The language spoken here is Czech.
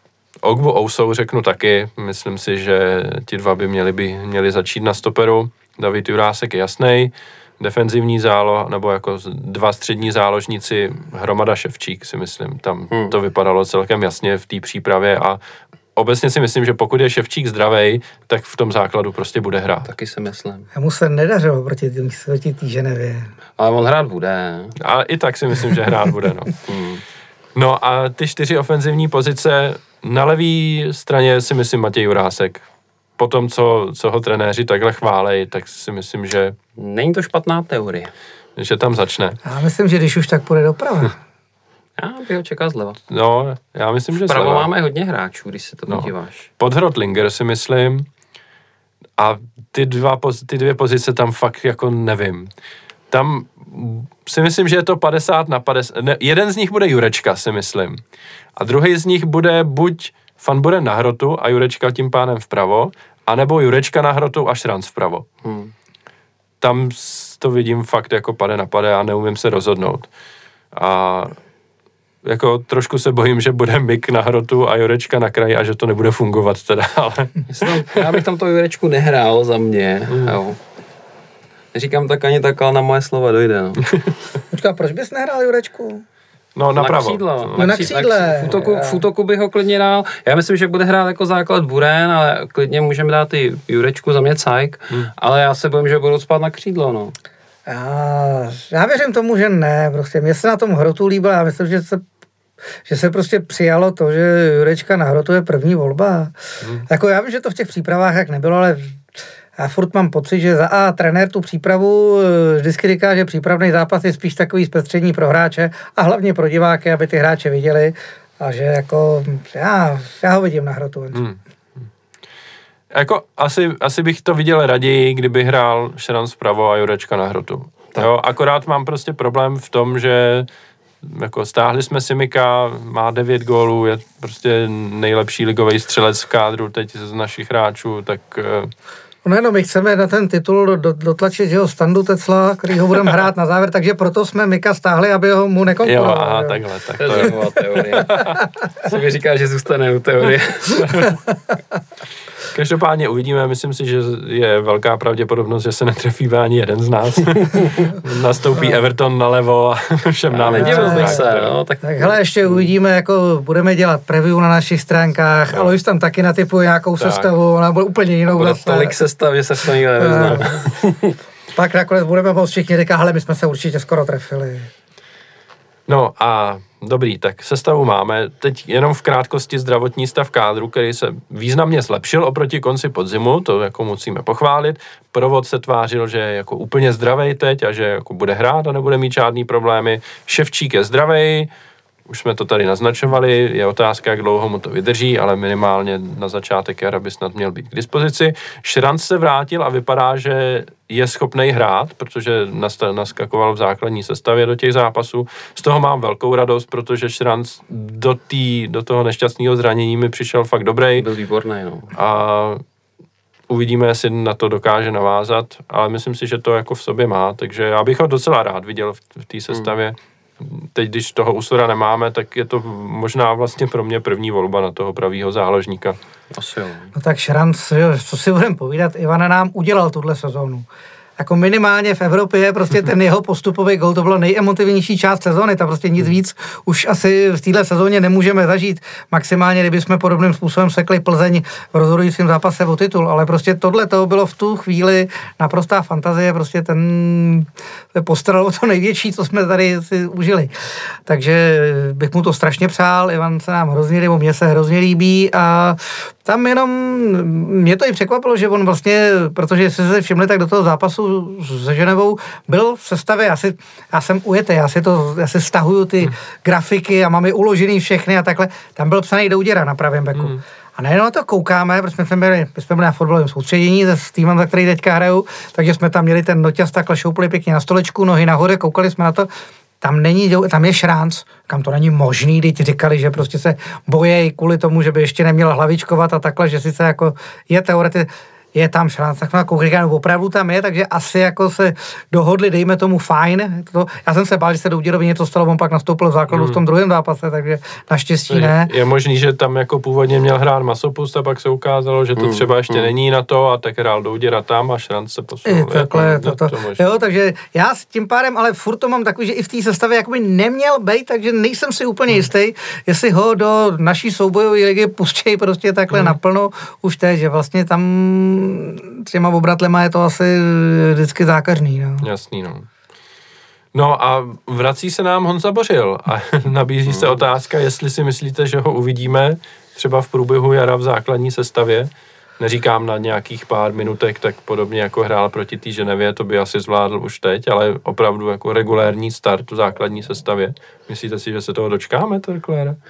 Ogbu Ousou řeknu taky, myslím si, že ti dva by měli, by měli začít na stoperu. David Jurásek je jasný, defenzivní zálo, nebo jako dva střední záložníci, Hromada Ševčík si myslím, tam hmm. to vypadalo celkem jasně v té přípravě a obecně si myslím, že pokud je Ševčík zdravý, tak v tom základu prostě bude hrát. Taky si myslím. A mu se nedařilo proti té Ženevě. Ale on hrát bude. A i tak si myslím, že hrát bude, no. hmm. No a ty čtyři ofenzivní pozice, na levé straně si myslím Matěj Jurásek po tom, co, co ho trenéři takhle chválej, tak si myslím, že... Není to špatná teorie. Že tam začne. Já myslím, že když už tak půjde doprava. Já bych ho čekal zleva. No, já myslím, že Vpravo zleva. máme hodně hráčů, když se to no. podíváš. Pod Hrotlinger si myslím. A ty, dva, ty dvě pozice tam fakt jako nevím. Tam si myslím, že je to 50 na 50. Ne, jeden z nich bude Jurečka, si myslím. A druhý z nich bude buď Fan bude na hrotu a Jurečka tím pánem vpravo, anebo Jurečka na hrotu a Šranc vpravo. Hmm. Tam to vidím fakt jako pade na pade a neumím se rozhodnout. A jako trošku se bojím, že bude Mik na hrotu a Jurečka na kraji a že to nebude fungovat teda, ale... Já bych tam to Jurečku nehrál za mě, mm. jo. Neříkám tak ani tak, ale na moje slova dojde, no. Počká, proč bys nehrál Jurečku? No, napravo. Na křídlo. No, na křídle. V útoku, v útoku bych ho klidně dal. Já myslím, že bude hrát jako základ Buren, ale klidně můžeme dát i Jurečku za mě Cajk, hmm. ale já se bojím, že budou spát na křídlo, no. Já, já věřím tomu, že ne. Prostě mě se na tom hrotu líbilo. Já myslím, že se že se prostě přijalo to, že Jurečka na hrotu je první volba. Hmm. Jako já vím, že to v těch přípravách jak nebylo, ale já furt mám pocit, že za A trenér tu přípravu eh, vždycky říká, že přípravný zápas je spíš takový zpestření pro hráče a hlavně pro diváky, aby ty hráče viděli a že jako já, já ho vidím na hrotu. Hmm. Jako asi, asi bych to viděl raději, kdyby hrál Šeran zpravo a Jurečka na hrotu. Jo, akorát mám prostě problém v tom, že jako stáhli jsme Simika, má devět gólů, je prostě nejlepší ligový střelec v kádru teď z našich hráčů, tak eh, No no, my chceme na ten titul dotlačit jeho standu Tecla, který ho budeme hrát na závěr, takže proto jsme Mika stáhli, aby ho mu nekonkuroval. Jo, aha, jo. takhle, tak to je. teorie. Co mi říká, že zůstane u teorie. Každopádně uvidíme, myslím si, že je velká pravděpodobnost, že se netrefí ani jeden z nás. Nastoupí Everton nalevo a všem nám ne, se, no, tak... tak hele, ještě uvidíme, jako budeme dělat preview na našich stránkách, no. Alois tam taky natypuje nějakou tak. sestavu, nebo úplně jinou. Bude tolik sestav, že se v tom nikdo nevyzná. Pak nakonec budeme moct všichni říkat, hele, my jsme se určitě skoro trefili. No a dobrý, tak sestavu máme. Teď jenom v krátkosti zdravotní stav kádru, který se významně zlepšil oproti konci podzimu, to jako musíme pochválit. Provod se tvářil, že je jako úplně zdravý teď a že jako bude hrát a nebude mít žádný problémy. Ševčík je zdravý, už jsme to tady naznačovali, je otázka, jak dlouho mu to vydrží, ale minimálně na začátek jara by snad měl být k dispozici. Šranc se vrátil a vypadá, že je schopný hrát, protože naskakoval v základní sestavě do těch zápasů. Z toho mám velkou radost, protože Šranc do, tý, do toho nešťastného zranění mi přišel fakt dobrý. Byl výborný, no. A uvidíme, jestli na to dokáže navázat, ale myslím si, že to jako v sobě má, takže já bych ho docela rád viděl v, v té sestavě. Hmm teď, když toho Usura nemáme, tak je to možná vlastně pro mě první volba na toho pravýho záložníka. Asi jo. No tak Šranc, co si budeme povídat, Ivana nám udělal tuhle sezónu jako minimálně v Evropě prostě ten jeho postupový gol, to bylo nejemotivnější část sezóny, tam prostě nic víc už asi v téhle sezóně nemůžeme zažít. Maximálně, kdyby jsme podobným způsobem sekli Plzeň v rozhodujícím zápase o titul, ale prostě tohle to bylo v tu chvíli naprostá fantazie, prostě ten postaralo to největší, co jsme tady si užili. Takže bych mu to strašně přál, Ivan se nám hrozně, nebo mě se hrozně líbí a tam jenom mě to i překvapilo, že on vlastně, protože jestli se všimli, tak do toho zápasu se Ženevou byl v sestavě, já, si, já jsem ujetý, já si to, já si stahuju ty hmm. grafiky a mám je uložený všechny a takhle. Tam byl psaný Douděra na pravém beku. Hmm. A najednou na to koukáme, protože jsme byli, my jsme byli na fotbalovém soustředění s týmem, za který teďka hraju, takže jsme tam měli ten noťas takhle šoupli pěkně na stolečku, nohy nahoře, koukali jsme na to tam není, tam je šránc, kam to není možný, teď říkali, že prostě se boje kvůli tomu, že by ještě neměl hlavičkovat a takhle, že sice jako je teoreticky, je tam šránc, tak jako říkám, opravdu tam je, takže asi jako se dohodli, dejme tomu fajn. To, já jsem se bál, že se Douděrovi něco stalo, on pak nastoupil v základu hmm. v tom druhém zápase, takže naštěstí ne. Je, je možný, že tam jako původně měl hrát Masopust a pak se ukázalo, že to hmm. třeba ještě hmm. není na to a tak hrál Douděra tam a šránc se posunul. I, takhle, jako, to, to, to jo, takže já s tím pádem, ale furt to mám takový, že i v té sestavě jakoby neměl být, takže nejsem si úplně hmm. jistý, jestli ho do naší soubojové ligy pustí prostě takhle hmm. naplno už teď, že vlastně tam těma obratlema je to asi vždycky zákařný. No. Jasný, no. No a vrací se nám Honza Bořil a nabízí se otázka, jestli si myslíte, že ho uvidíme třeba v průběhu jara v základní sestavě. Neříkám na nějakých pár minutek, tak podobně jako hrál proti té Ženevě, to by asi zvládl už teď, ale opravdu jako regulérní start v základní sestavě. Myslíte si, že se toho dočkáme, Torklére?